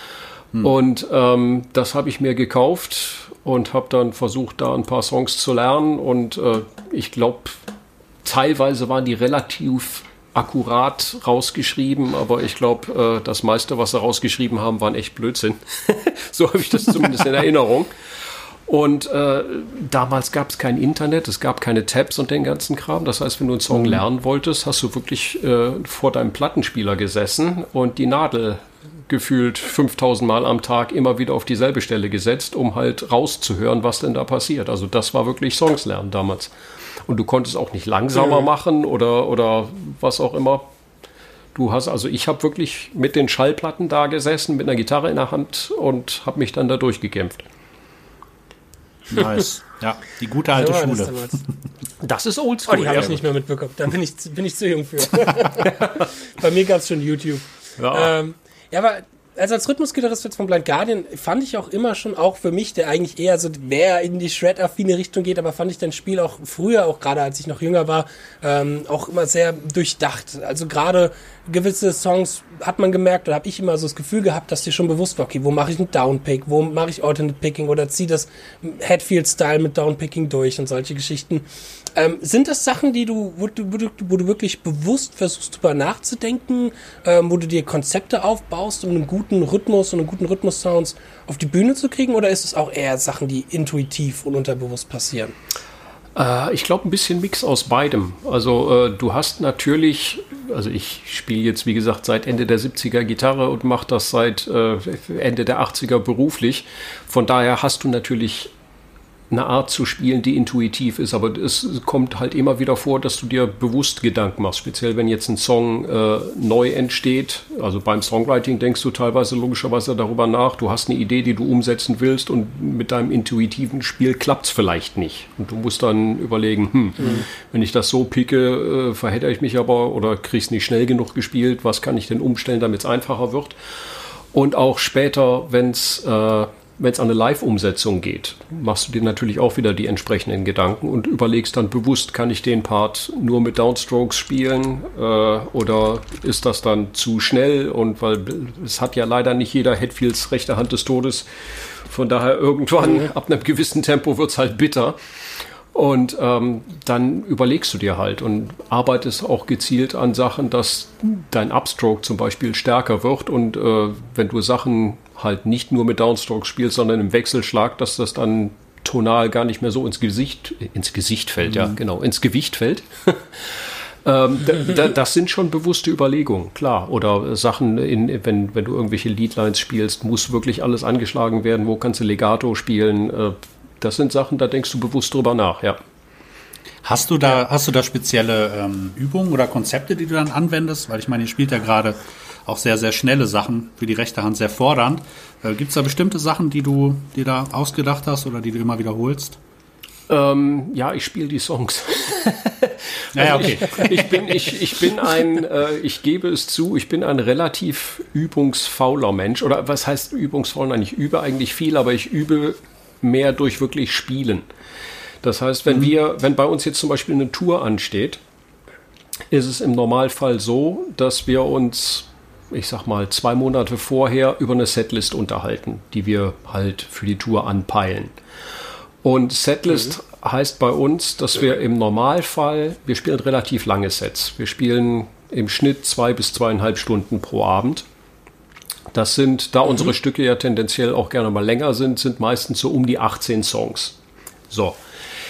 Und ähm, das habe ich mir gekauft und habe dann versucht, da ein paar Songs zu lernen. Und äh, ich glaube, teilweise waren die relativ akkurat rausgeschrieben, aber ich glaube, äh, das meiste, was sie rausgeschrieben haben, waren echt Blödsinn. so habe ich das zumindest in Erinnerung. Und äh, damals gab es kein Internet, es gab keine Tabs und den ganzen Kram. Das heißt, wenn du einen Song lernen wolltest, hast du wirklich äh, vor deinem Plattenspieler gesessen und die Nadel gefühlt 5000 Mal am Tag immer wieder auf dieselbe Stelle gesetzt, um halt rauszuhören, was denn da passiert. Also das war wirklich Songs lernen damals. Und du konntest auch nicht langsamer machen oder, oder was auch immer. Du hast, also ich habe wirklich mit den Schallplatten da gesessen, mit einer Gitarre in der Hand und habe mich dann da durchgekämpft. Nice. ja, die gute alte So das Schule. damals. Das ist Oh, oldschool. die habe ich nicht mehr mitbekommen. Da bin ich, bin ich zu jung für. Bei mir gab es schon YouTube. Ja. Ähm, ja, aber also als Rhythmusgitarrist jetzt von Blind Guardian fand ich auch immer schon, auch für mich, der eigentlich eher so mehr in die Shred-affine Richtung geht, aber fand ich dein Spiel auch früher, auch gerade als ich noch jünger war, ähm, auch immer sehr durchdacht. Also gerade gewisse Songs hat man gemerkt, oder habe ich immer so das Gefühl gehabt, dass dir schon bewusst war, okay, wo mache ich einen Downpick, wo mache ich Alternate Picking oder zieh das Headfield-Style mit Downpicking durch und solche Geschichten. Ähm, sind das Sachen, die du, wo du, wo du, wirklich bewusst versuchst, drüber nachzudenken, ähm, wo du dir Konzepte aufbaust, um einen guten Rhythmus und einen guten Rhythmus-Sounds auf die Bühne zu kriegen? Oder ist es auch eher Sachen, die intuitiv und unterbewusst passieren? Äh, ich glaube, ein bisschen Mix aus beidem. Also äh, du hast natürlich, also ich spiele jetzt, wie gesagt, seit Ende der 70er Gitarre und mache das seit äh, Ende der 80er beruflich. Von daher hast du natürlich eine Art zu spielen, die intuitiv ist, aber es kommt halt immer wieder vor, dass du dir bewusst Gedanken machst, speziell wenn jetzt ein Song äh, neu entsteht. Also beim Songwriting denkst du teilweise logischerweise darüber nach, du hast eine Idee, die du umsetzen willst und mit deinem intuitiven Spiel klappt es vielleicht nicht. Und du musst dann überlegen, hm, wenn ich das so picke, äh, verhedder ich mich aber oder krieg's nicht schnell genug gespielt, was kann ich denn umstellen, damit es einfacher wird. Und auch später, wenn es äh, wenn es an eine Live-Umsetzung geht, machst du dir natürlich auch wieder die entsprechenden Gedanken und überlegst dann bewusst, kann ich den Part nur mit Downstrokes spielen äh, oder ist das dann zu schnell? Und weil es hat ja leider nicht jeder Hetfields rechte Hand des Todes. Von daher irgendwann ab einem gewissen Tempo wird's halt bitter. Und ähm, dann überlegst du dir halt und arbeitest auch gezielt an Sachen, dass dein Upstroke zum Beispiel stärker wird. Und äh, wenn du Sachen halt nicht nur mit Downstroke spielst, sondern im Wechselschlag, dass das dann tonal gar nicht mehr so ins Gesicht, ins Gesicht fällt, ja, genau, ins Gewicht fällt. Ähm, da, das sind schon bewusste Überlegungen, klar. Oder Sachen, in, wenn, wenn du irgendwelche Leadlines spielst, muss wirklich alles angeschlagen werden, wo kannst du Legato spielen. Äh, das sind Sachen, da denkst du bewusst drüber nach, ja. Hast du da, hast du da spezielle ähm, Übungen oder Konzepte, die du dann anwendest? Weil ich meine, ihr spielt ja gerade auch sehr, sehr schnelle Sachen, für die rechte Hand sehr fordernd. Äh, Gibt es da bestimmte Sachen, die du dir da ausgedacht hast oder die du immer wiederholst? Ähm, ja, ich spiele die Songs. Ja, ja, okay. ich bin, ich, ich bin ein, äh, ich gebe es zu, ich bin ein relativ übungsfauler Mensch. Oder was heißt übungsfaul? Nein, ich übe eigentlich viel, aber ich übe mehr durch wirklich Spielen. Das heißt, wenn wir, wenn bei uns jetzt zum Beispiel eine Tour ansteht, ist es im Normalfall so, dass wir uns, ich sag mal, zwei Monate vorher über eine Setlist unterhalten, die wir halt für die Tour anpeilen. Und Setlist heißt bei uns, dass wir im Normalfall, wir spielen relativ lange Sets. Wir spielen im Schnitt zwei bis zweieinhalb Stunden pro Abend. Das sind, da unsere Stücke ja tendenziell auch gerne mal länger sind, sind meistens so um die 18 Songs. So.